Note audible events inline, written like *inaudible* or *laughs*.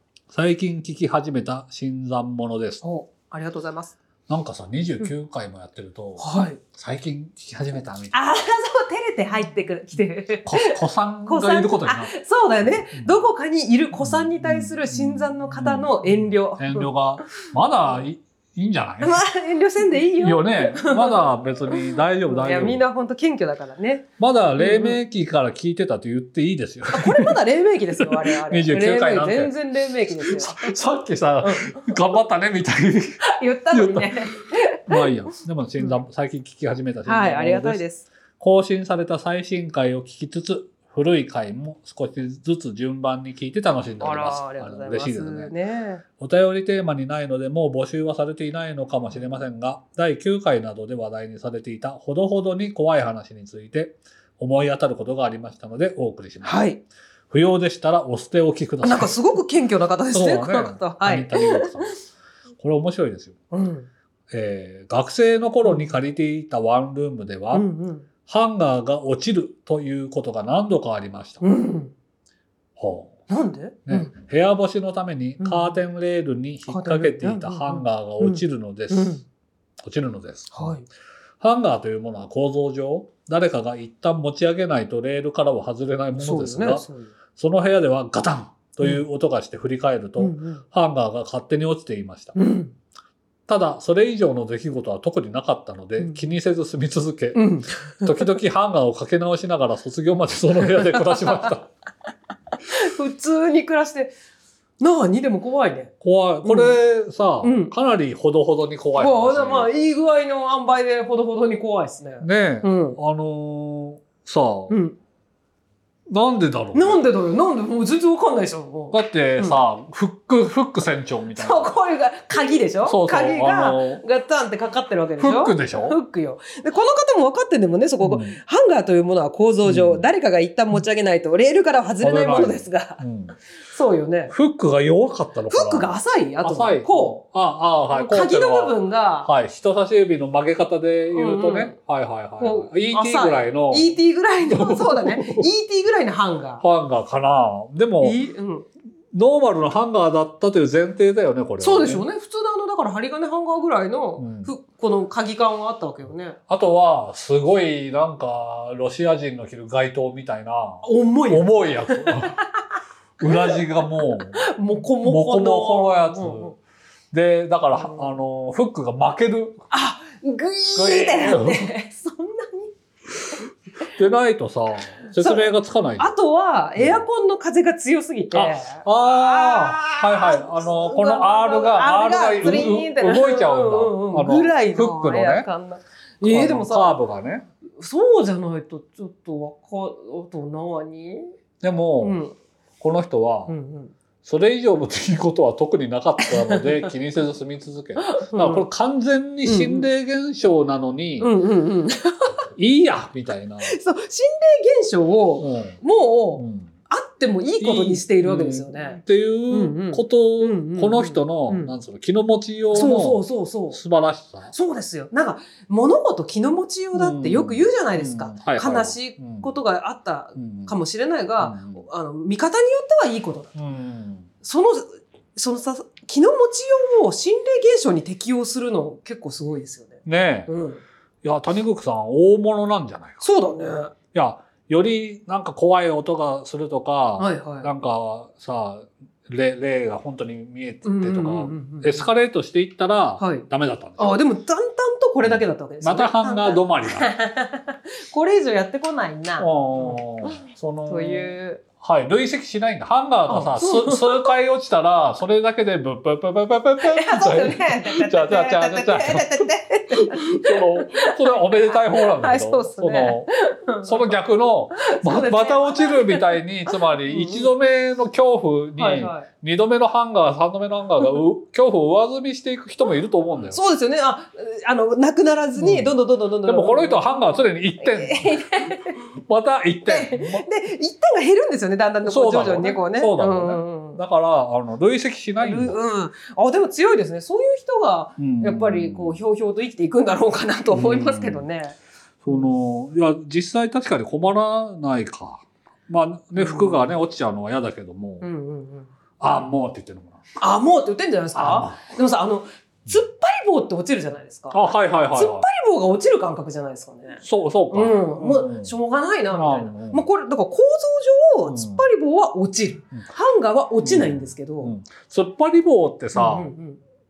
最近聞き始めた新参者です。お、ありがとうございます。なんかさ、29回もやってると、はい。最近聞き始めたみたいな。ああ、そう、照れて入ってくる、来てる。こ子さん子さんがいることになる。そうだよね。うんどこかにいる子さんに対する新参の方の遠慮。遠慮が、まだいいいんじゃ *laughs* まなあ、遠慮せんでいいいよ。いいよね。まだ別に大丈夫、い大や、みん丈夫。な本当謙虚だからね。まだ黎明期から聞いてたと言っていい *laughs* ですよ。あこれまだ黎明期ですよ、 *laughs* 我々。 29回なんて黎明期全然黎明期ですよ。ささっきさ、頑張ったねみたいに。 *laughs* 言ったのにね。まあいいや。でも新参、最近聞き始めた新参はい、ありがたいす。です。更新された最新回を聞きつつ、古い回も少しずつ順番に聞いて楽しんでおあります。ら、ありがとうございます。あの嬉しいですね。ねお便りテーマにないのでもう募集はされていないのかもしれませんが、第9回などで話題にされていたほどほどに怖い話について思い当たることがありましたのでお送りします。はい。不要でしたらお捨ておきください。なんかすごく謙虚な方ですそうね、だこの方は。はい。谷谷口さんこれ面白いですよ。うん。えー学生の頃に借りていたワンルームでは、うんうん。ハンガーが落ちるということが何度かありました。うん。ほうなんで、うねん部屋干しのためにうんカーテンレールに引っ掛けていたハンガーが落ちるのです。うん。落ちるのです。はい。ハンガーというものは構造上、誰かが一旦持ち上げないとレールからは外れないものそうでですすねが、。そそういうの部屋ではガタンという音がして振り返ると、うんハンガーが勝手に落ちていました。うん。うん。ただ、それ以上の出来事は特になかったので、うん気にせず住み続け、うん。時々ハンガーをかけ直しながら卒業までその部屋で暮らしま *laughs* した。普通に暮らして、なあにでも怖いね。怖い。これさ、うんかなりほどほどに怖いま話。あ、まあ、いい具合の塩梅でほどほどに怖いですね。ねえ、うん。あのーさあ、うん。なんでだろうねなんでだよ。なんでもう全然わかんないでしょ。もう。だってさ、フック、フック船長みたいな。そう、こういうが、鍵でしょそうそう鍵あが、のガッタンってかかってるわけでしフょックでしょフックよ。で、この方も分かってんでもね、そこ、うんハンガーというものは構造上、うん誰かが一旦持ち上げないと、レールからは外れないものですが、うんそうよね。フックが弱かったのフかなックが浅いあと、浅い。こう。ああ、う、はい。鍵の部こうっていう分が、のははい。人差し指の曲げ方で言うとね。はいはいこはうい。ET ぐらいの ET ぐら *laughs* いの、そうだね。ET ぐらいのハンガハンガーかな。でー。も、いいうん、ノーマルのハンガーだったという前提だよね、これはね。そうでしょうね。普通のあの、だから針金ハンガーぐらいの、うんふこの鍵感はあったわけよね。あとは、すごい、なんか、ロシア人の着る街灯みたいな、重い。重いやつ。 *laughs* 裏地がもう、もこもこの。モコモコのやつ。うんうんで、だから、うんあの、フックが負ける。グイーってなって。そんなに。 *laughs* でないとさ、説明がつかない。あとは、エアコンの風が強すぎて。あああ、はいはい。あの、この R が、R がうツリーンってう動いちゃうんだ。あのぐらいのフックのエアね。コンのえー、でもあのさ、カーブがね。そうじゃないと、ちょっとわか、あと何、にでも、うん。この人はう、んうん。それ以上の出来事は特になかったの *laughs* で、気にせず住み続け。だかうらんこれ完全に心霊現象なのに、うんうんうん。そいいやみたいな。う、心霊現象を、うもう、んあってもいいことにしているわけですようんっね。てんいうんうことを、うんうんこの人の、うんなんつうの、気の持ちようそうそうのそうそう。素晴らしさ。そうですよ。なんか、物事気の持ちようだってよく言うじゃないですうかんはい。はい悲しいことがあったかもしれないが、うんうんあの、見方によってはいいことだ。うんその、そのさ、気の持ちようを心霊現象に適用するの結構すごいですよね。ねえ、うん。いや、谷口さん大物なんじゃないか。そうだね。いや、よりなんか怖い音がするとか、はいはい。なんかさ、霊霊が本当に見えててうんうんとうんうか、んエスカレートしていったらはい、ダメだったんですよ。ああ、でも、淡々とこれだけだったわけですね。またハンガー止まりだ。これ以上やってこないあな。ーそ *laughs* のという。はい、累積しないんだ。ハンガーがあさ、数数回落ちたら、それだけでブッブッブッブッブッブッブッいや、そうだよね。じゃあじゃあじゃあじゃあ *laughs* その、それはおめでたい方なんだけ *laughs* ど、はいそうっすねの、その逆 *laughs* の、まそうですねまた落ちるみたい *laughs* に、つまうんり一度目の恐怖はいに、は二度目のハンガー、三度目のハンガーが *laughs* う恐怖を上積みしていく人もいると思うんだい。よ。そうですよね。あ、あの、なくならずに、どんどんどんどんどんどでん。もこの人はハンガーは常に1点、 *laughs* で、また1点。 *laughs* 一点が減るんですよね。だんだんとこそう徐うだろう々にねね、こうね。そうだろうねんだから、あの、累積しないんだ。うん。あ、でも強いですね。そういう人が、うんやっぱり、こう、ひょうひょうと生きていくんだろうかなと思いますけどね。その、いや、実際確かに困らないか。まあね、服がね、落ちちゃうのは嫌だけども、うんうんうん。ああ、もうって言ってるのかな。あ、もうって言ってんじゃないですかあでもさ、あの、突っ張り棒って落ちるじゃないですか。あ、突っはいはいはい、はい。突っ張り棒が落ちる感覚じゃないですかね。そう、そううか。ん。もう、しょうがないな、みたいな。うんうんまあ、これ、だから構造上、うん突っ張り棒は落ちるうん。ハンガーは落ちないんですけど。うん突っ張り棒ってさ、うんうんうん